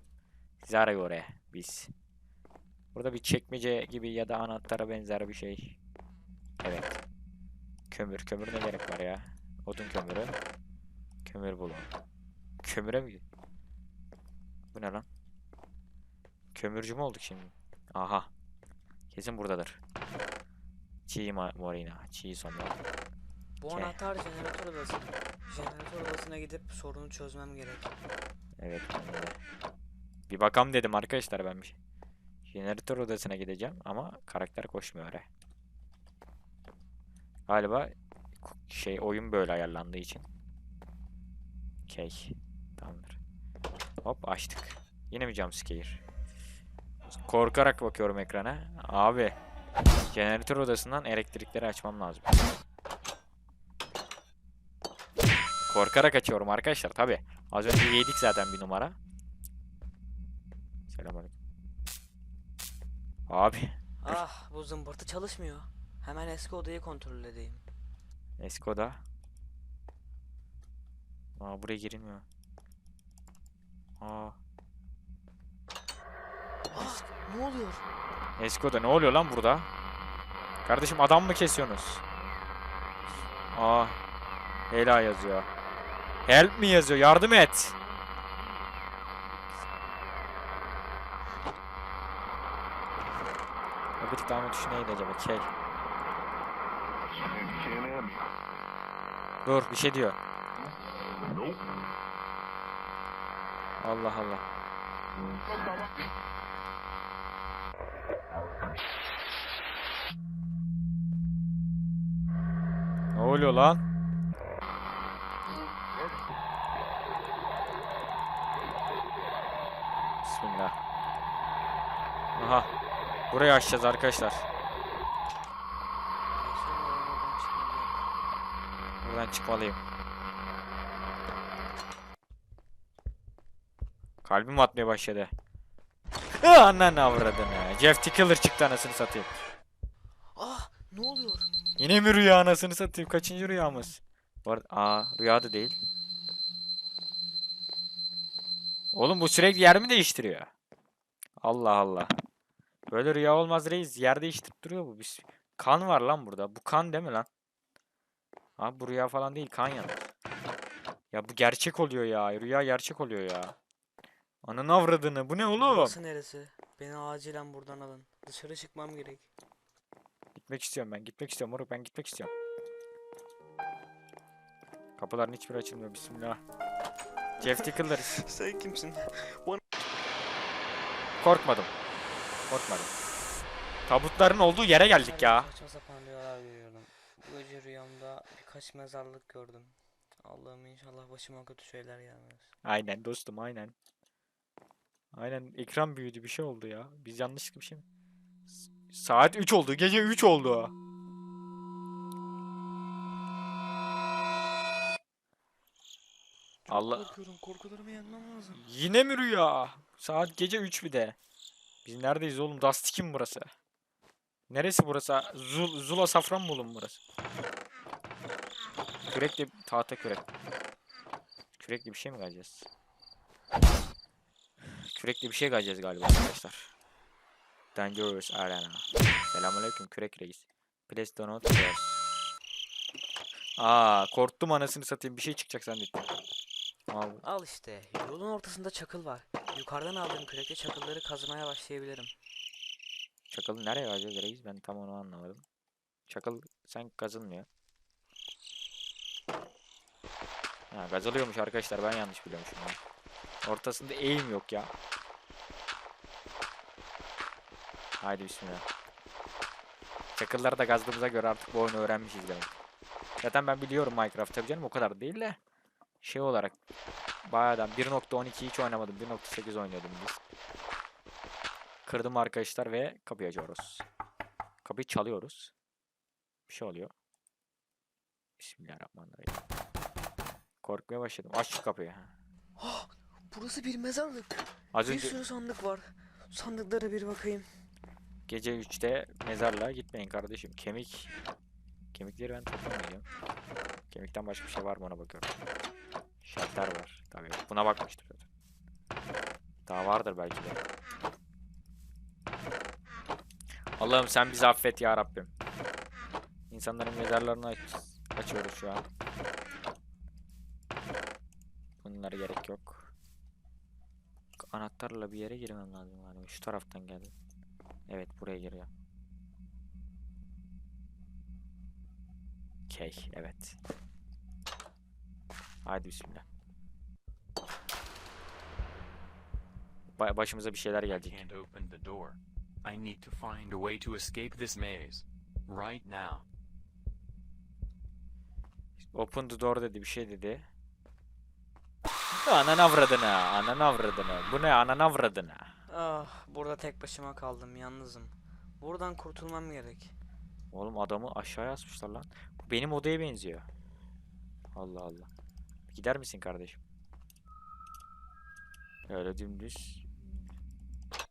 Sizi arıyor oraya. Biz. Burada bir çekmece gibi ya da anahtara benzer bir şey. Evet. Kömür. Kömür ne gerek var ya? Odun kömürü. Kömür bulun. Kömüre mi? Bu ne lan? Kömürcü mü olduk şimdi? Aha. Kesin buradadır. Çiğ morina. Çiğ somla. Bu Okey. anahtar jeneratör odası. Jeneratör odasına gidip sorunu çözmem gerek. Evet. Bir bakam dedim arkadaşlar ben bir şey. Jeneratör odasına gideceğim ama karakter koşmuyor oraya. Galiba şey oyun böyle ayarlandığı için. Okey. Tamamdır. Hop açtık. Yine mi jumpscare? Korkarak bakıyorum ekrana. Abi. Jeneratör odasından elektrikleri açmam lazım. Korkarak açıyorum arkadaşlar tabi. Az önce yedik zaten bir numara. Selamünaleyküm. Abi. Ah bu zımbırtı çalışmıyor. Hemen eski odayı kontrol edeyim. Eski oda. Aa buraya girilmiyor. Aa. Ah, ne oluyor? Esko'da ne oluyor lan burada? Kardeşim adam mı kesiyorsunuz? Aa. Hela yazıyor. Help mi yazıyor? Yardım et. Öbür tane tuşu neydi acaba? K. Dur bir şey diyor. Allah Allah. Ne oluyor lan? Bismillah. Aha. Burayı açacağız arkadaşlar. Buradan çıkmalıyım. Kalbim atmaya başladı. Ah, Ananı avradını. Jeff Tickler çıktı anasını satayım. Ah ne oluyor? Yine mi rüya anasını satayım? Kaçıncı rüyamız? Bu arada, aa rüya da değil. Oğlum bu sürekli yer mi değiştiriyor? Allah Allah. Böyle rüya olmaz reis. Yer değiştirip duruyor bu. Biz... Kan var lan burada. Bu kan değil mi lan? Abi bu rüya falan değil. Kan yanı. Ya bu gerçek oluyor ya. Rüya gerçek oluyor ya. Ananı avradını. Bu ne oğlum? Burası neresi? Beni acilen buradan alın. Dışarı çıkmam gerek. Gitmek istiyorum ben. Gitmek istiyorum moruk. Ben gitmek istiyorum. Kapıların hiçbiri açılmıyor. Bismillah. Jeff Tickler. Sen kimsin? Korkmadım. Korkmadım. Tabutların olduğu yere geldik ya. Saçma sapan rüyalar görüyorum. Bu gece rüyamda birkaç mezarlık gördüm. Allah'ım inşallah başıma kötü şeyler gelmez. Aynen dostum aynen. Aynen ekran büyüdü bir şey oldu ya. Biz yanlışlıkla bir şey mi? S- Saat 3 oldu. Gece 3 oldu. Çok Allah- korkuyorum. Korkularımı yenmem lazım. Yine mi rüya? Saat gece 3 bir de. Biz neredeyiz oğlum? Dusty mi burası? Neresi burası? Zul Zula Safranbolu mu burası? Kürekle tahta kürek. Kürekle bir şey mi kayacağız? Kürekle bir şey kayacağız galiba arkadaşlar. Dangerous Arena. Selamünaleyküm kürek reis. Please do not press. Aa korktum anasını satayım bir şey çıkacak zannettim. Al. Al işte. Yolun ortasında çakıl var. Yukarıdan aldığım kürekle çakılları kazmaya başlayabilirim. Çakalı nereye vereceğiz reis? Ben tam onu anlamadım. Çakıl sen kazılmıyor. Ha kazılıyormuş arkadaşlar ben yanlış biliyormuşum ya. Ortasında eğim yok ya. Haydi bismillah. Çakılları da kazdığımıza göre artık bu oyunu öğrenmişiz demek. Zaten ben biliyorum Minecraft tabii canım o kadar değil de. Şey olarak bayağıdan 1.12 hiç oynamadım. 1.8 oynuyordum biz. Kırdım arkadaşlar ve kapıyı açıyoruz. Kapıyı çalıyoruz. Bir şey oluyor. Bismillahirrahmanirrahim. Korkmaya başladım. Aç şu kapıyı. Ah, burası bir mezarlık. Az Bir önce sürü sandık var. Sandıklara bir bakayım. gece 3'te mezarlığa gitmeyin kardeşim. Kemik. Kemikleri ben toplamayacağım. Kemikten başka bir şey var mı ona bakıyorum. Şalter var. Tabii buna bakmıştım zaten. Daha vardır belki de. Allah'ım sen bizi affet ya Rabbim. İnsanların mezarlarını aç açıyoruz şu an. Bunlara gerek yok. Anahtarla bir yere girmem lazım galiba. Şu taraftan geldim. Evet buraya giriyor. Okey evet. Haydi bismillah. Ba- başımıza bir şeyler gelecek. I need to find a way to escape this maze. Right now. Open the door dedi bir şey dedi. Anan avradını, anan avradını. Bu ne anan avradını? Ah, burada tek başıma kaldım. Yalnızım. Buradan kurtulmam gerek. Oğlum adamı aşağıya asmışlar lan. Bu benim odaya benziyor. Allah Allah. Gider misin kardeşim? Öyle dümdüz.